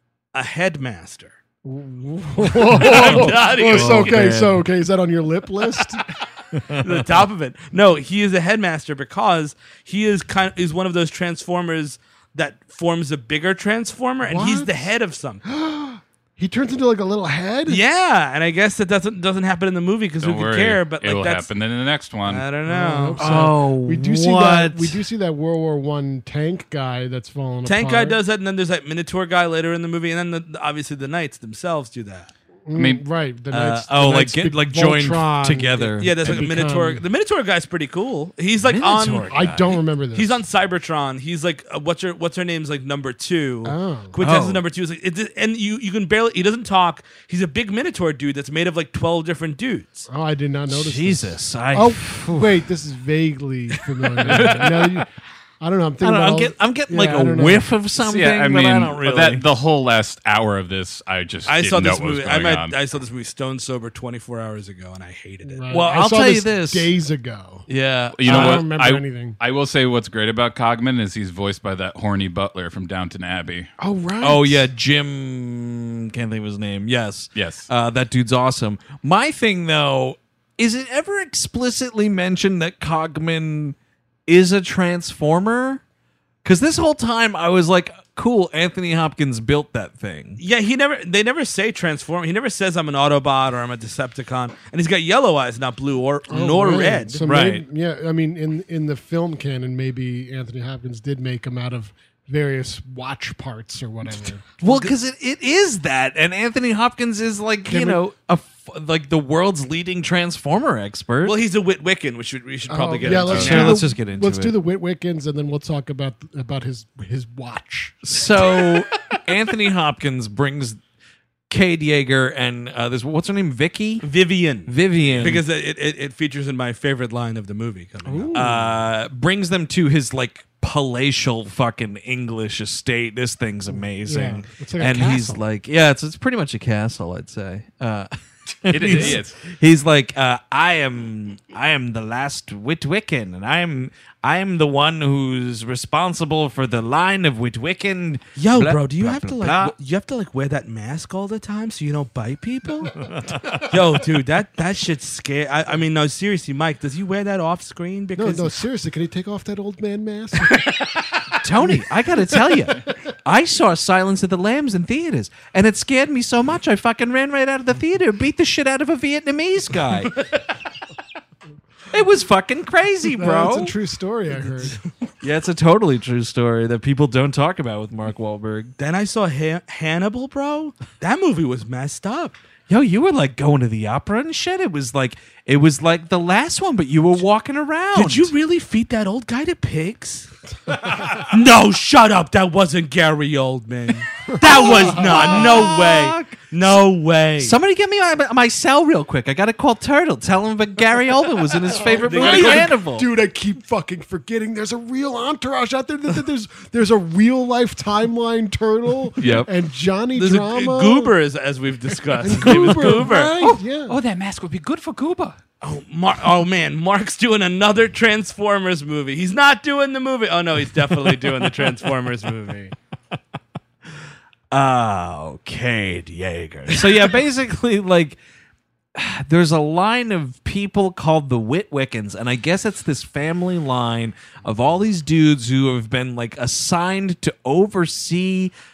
a headmaster. Whoa. not Well, even Oh, so, okay, kidding. so okay, is that on your lip list? the top of it. No, Oh, he is a headmaster because he is kind is one of those transformers that forms a bigger transformer, and he's What? the head of something. he turns into like a little head. yeah, and I guess that doesn't doesn't happen in the movie because who Don't could worry. care? But it like will that's happen in the next one. I don't I know. hope so. Oh, we do see that. We do see that World War One tank guy that's falling. Tank guy apart. does that, and then there's that Minotaur guy later in the movie, and then the, obviously the knights themselves do that. Mm, mean- right, the knights- the oh, like knights get, be- like joined Voltron. together. Yeah, there's and like a Minotaur. become- The Minotaur guy's pretty cool. He's like Minotaur on. guy. I don't remember this. He's on Cybertron. He's like uh, what's her what's her name's like number two. Oh. Quintessence Oh. number two is like it, and you you can barely he doesn't talk. He's a big Minotaur dude that's made of like twelve different dudes. Oh, I did not notice. this. Jesus, I- oh wait, this is vaguely familiar. Now that you- I don't know. I'm thinking. I don't know, about I'm all- get- I'm getting, yeah, like, I a don't know. whiff of something, yeah, I but mean I don't really. that the whole last hour of this, I just I didn't saw know this what was movie. I going might, on. I saw this movie stone sober 24 hours ago, and I hated it. Right. Well, I I'll saw tell you this this. days ago. Yeah, you I know don't what? remember I, anything. I will say what's great about Cogman is he's voiced by that horny butler from Downton Abbey. Oh right. Oh yeah, Jim. Can't think of his name. Yes, yes. Uh, that dude's awesome. My thing though is it ever explicitly mentioned that Cogman is a transformer? Because this whole time I was like, cool. Anthony Hopkins built that thing. Yeah, he never. They never say transform. He never says I'm an Autobot or I'm a Decepticon, and he's got yellow eyes, not blue or Oh, nor right. red. So maybe- yeah, I mean, in in the film canon, maybe Anthony Hopkins did make him out of various watch parts or whatever. Well, because it, it is that, and Anthony Hopkins is like you Can we- know a f- like the world's leading transformer expert. Well, he's a Witwicken, which we should probably Oh, get. yeah, into let's now. do let's the- just get into Let's do it. the Witwickens, and then we'll talk about about his his watch. So Anthony Hopkins brings Kate Yeager and uh, this what's her name? Vicky Vivian. Vivian because it, it, it features in my favorite line of the movie coming up. uh, brings them to his like palatial fucking English estate. This thing's amazing, Yeah, it's like a and he's castle. like, yeah, it's it's pretty much a castle, I'd say. Uh, It is- it is. He's like, uh, I am, I am the last Witwicken, and I'm, I am the one who's responsible for the line of Witwicken. Yo, blah, bro, do you blah, have to blah, like blah." w- you have to like wear that mask all the time so you don't bite people? Yo, dude, that that shit's scary. I, I mean, no, seriously, Mike, does he wear that off screen? No, Because no, seriously, can he take off that old man mask? Tony, I gotta tell you, I saw Silence of the Lambs in theaters, and it scared me so much I fucking ran right out of the theater, beat the shit out of a Vietnamese guy. it was fucking crazy, No, bro. It's a true story I heard. yeah, it's a totally true story that people don't talk about with Mark Wahlberg. Then I saw ha- Hannibal, bro. That movie was messed up. Yo, you were like going to the opera and shit. It was like it was like the last one, but you were walking around. Did you really feed that old guy to pigs? no, shut up. That wasn't Gary Oldman. That was not. No way. No way. Somebody get me my, my cell real quick. I gotta call Turtle. Tell him that Gary Oldman was in his favorite They movie, gotta go- Hannibal. Dude, I keep fucking forgetting. There's a real entourage out there. Th- th- There's there's a real life timeline turtle. Yep. And Johnny There's a g- Drama. Goober, as, as we've discussed. And It was Goober, Goober. right, Oh, yeah. oh, that mask would be good for Goober. Mar- oh, man. Mark's doing another Transformers movie. He's not doing the movie. Oh, no. He's definitely doing the Transformers movie. Oh, Cade Yeager. So yeah, basically like there's a line of people called the Witwickens, and I guess it's this family line of all these dudes who have been like assigned to oversee